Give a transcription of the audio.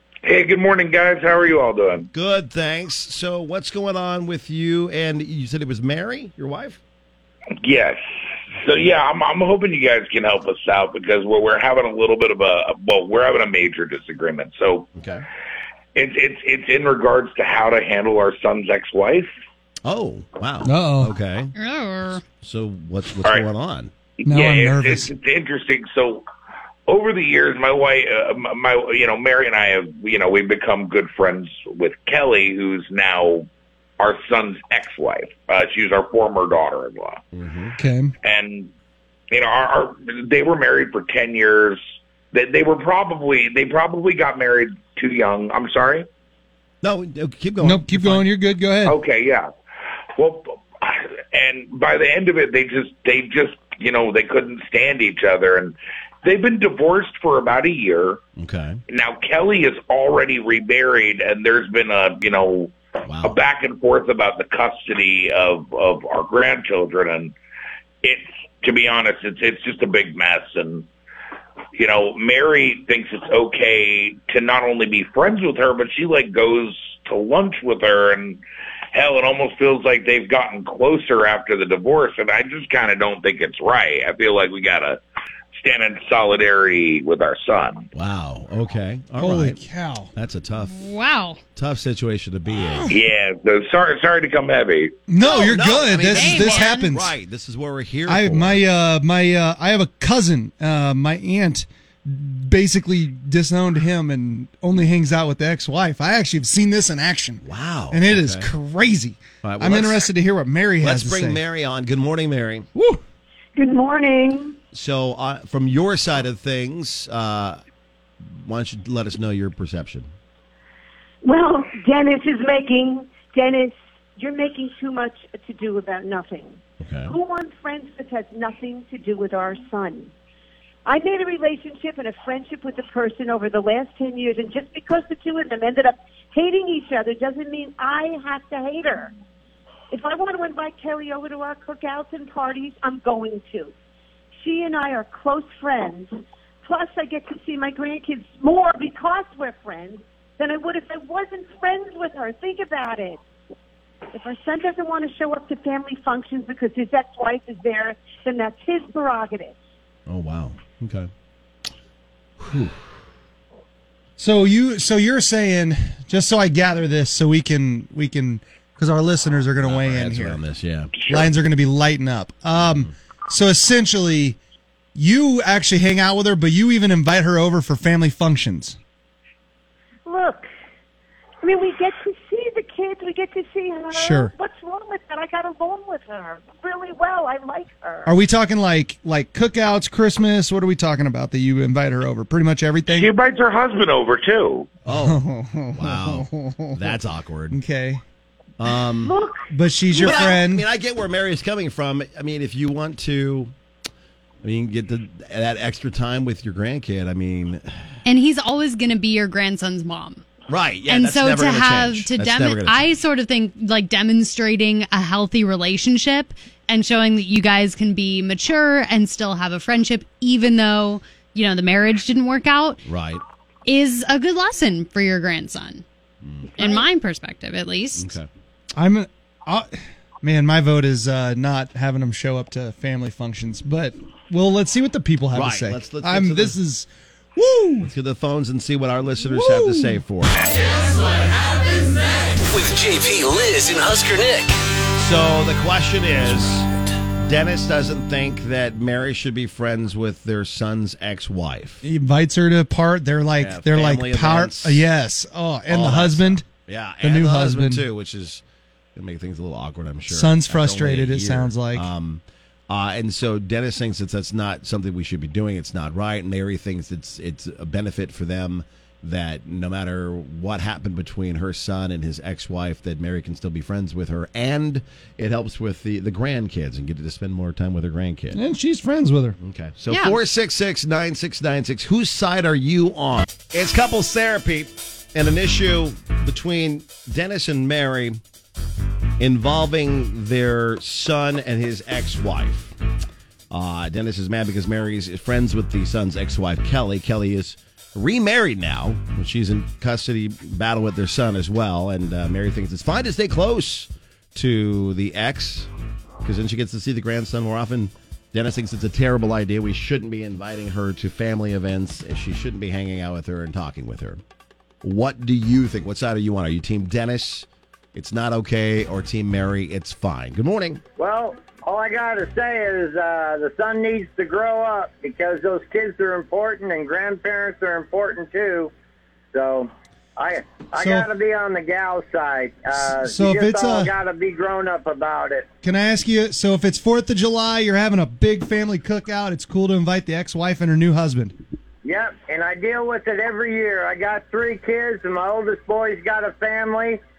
Hey, good morning, guys. How are you all doing? Good, thanks. So, what's going on with you? And you said it was Mary, your wife? Yes. So yeah, I'm I'm hoping you guys can help us out because we're we're having a little bit of a well, we're having a major disagreement. So Okay. it's it's it's in regards to how to handle our son's ex-wife. Oh, wow. Uh-oh. Okay. Oh, So, what's what's All right. going on? Now I'm it's- nervous. It's, it's interesting. So over the years, my wife, uh, my- my you know Mary and I have you know we've become good friends with Kelly, who's now our son's ex-wife. Uh, she was our former daughter-in-law. Okay. and you know, our, our they were married for ten years. They, they were probably they probably got married too young. I'm sorry. No, no, keep going. Nope, keep You're going. You're good. Go ahead. Okay, yeah. Well, and by the end of it, they just they just you know they couldn't stand each other, and they've been divorced for about a year fine. Okay. now. Kelly is already remarried, and there's been a you know Wow. a back and forth about the custody of of our grandchildren and it's to be honest it's it's just a big mess and you know mary thinks it's okay to not only be friends with her but she like goes to lunch with her and hell it almost feels like they've gotten closer after the divorce and i just kind of don't think it's right i feel like we gotta stand in solidarity with our son Wow. Okay. All right. Holy cow. That's a tough, wow. tough situation to be in. yeah so sorry sorry to come heavy No, No, you're no, good. I mean, this hey, this man. happens. Right. This is what we're here I for. my uh my uh I have a cousin. Uh my aunt basically disowned him and only hangs out with the ex-wife. I actually have seen this in action. Wow. And it is Okay. crazy. All right, well, I'm let's- interested to hear what Mary has Let's to bring say. Mary on. Good morning, Mary. Woo. Good morning. So, uh, from your side of things, uh, why don't you let us know your perception? Well, Dennis is making, Dennis, you're making too much to do about nothing. Okay. Who wants friends that has nothing to do with our son? I made a relationship and a friendship with a person over the last 10 years, and just because the two of them ended up hating each other doesn't mean I have to hate her. If I want to invite Kelly over to our cookouts and parties, I'm going to. She and I are close friends. Plus, I get to see my grandkids more because we're friends than I would if I wasn't friends with her. Think about it. If our son doesn't want to show up to family functions because his ex-wife is there, then that's his prerogative. Oh, wow. Okay. So you so you're saying just so I gather this so we can we can cuz our listeners are going to weigh in That's here. around this, yeah. lines are going to be lighting up. Um, so essentially, you actually hang out with her, but you even invite her over for family functions. Look, I mean, we get to see the kids. We get to see her. Sure. What's wrong with that? I got along with her really well. I like her. Are we talking like like cookouts, Christmas? What are we talking about that you invite her over? Pretty much everything. she invites her husband over too Oh, wow. That's awkward. Okay, Um, Look, but she's your But I- friend. I, mean, I get where Mary is coming from. I mean, if you want to, I mean, get the, that extra time with your grandkid. I mean, And he's always going to be your grandson's mom. right? Yeah. and that's so never to gonna have change. to That's never dem- gonna I sort of think like demonstrating a healthy relationship and showing that you guys can be mature and still have a friendship, even though you know the marriage didn't work out, change. right. is a good lesson for your grandson, in my perspective, at least. Mm. Okay. I'm, uh, man, my vote is uh, not having them show up to family functions. But well, let's see what the people have Right, to say. let's- let's get I'm. to the- this is woo. Let's get the phones and see what our listeners have to say for. us. With JP, Liz, and Husker Nick. So the question is, Dennis doesn't think that Mary should be friends with their son's ex-wife. He invites her to part. They're like Yeah, they're like family power. events. Yes. Oh, and All the that husband. Yeah, The and new the husband. husband, too, which is gonna make things a little awkward. I'm sure. Son's After frustrated, only a it year. sounds like. Um, uh, and so Dennis thinks that that's not something we should be doing. It's not right. Mary thinks it's it's a benefit for them that no matter what happened between her son and his ex-wife, that Mary can still be friends with her, and it helps with the the grandkids and get to spend more time with her grandkids. And she's friends with her. Okay, so Yeah. four six six nine six nine six. Whose side are you on? It's couples therapy, and an issue between Dennis and Mary involving their son and his ex-wife. Uh, Dennis is mad because Mary's friends with the son's ex-wife Kelly. Kelly is remarried now. She's in custody battle with their son as well, and uh, Mary thinks it's fine to stay close to the ex because then she gets to see the grandson more often. Dennis thinks it's a terrible idea. We shouldn't be inviting her to family events. and She shouldn't be hanging out with her and talking with her. What do you think? What side are you on? Are you team Dennis? It's not okay, or team Mary? It's fine. Good morning. Well, all I got to say is uh, the son needs to grow up because those kids are important and grandparents are important too. So I I So- got to be on the gal side. Uh, So you if just it's, all uh, got to be grown up about it. Can I ask you? So, if it's Fourth of July, you're having a big family cookout. It's cool to invite the ex-wife and her new husband. Yep, and I deal with it every year. I got three kids, and my oldest boy's got a family,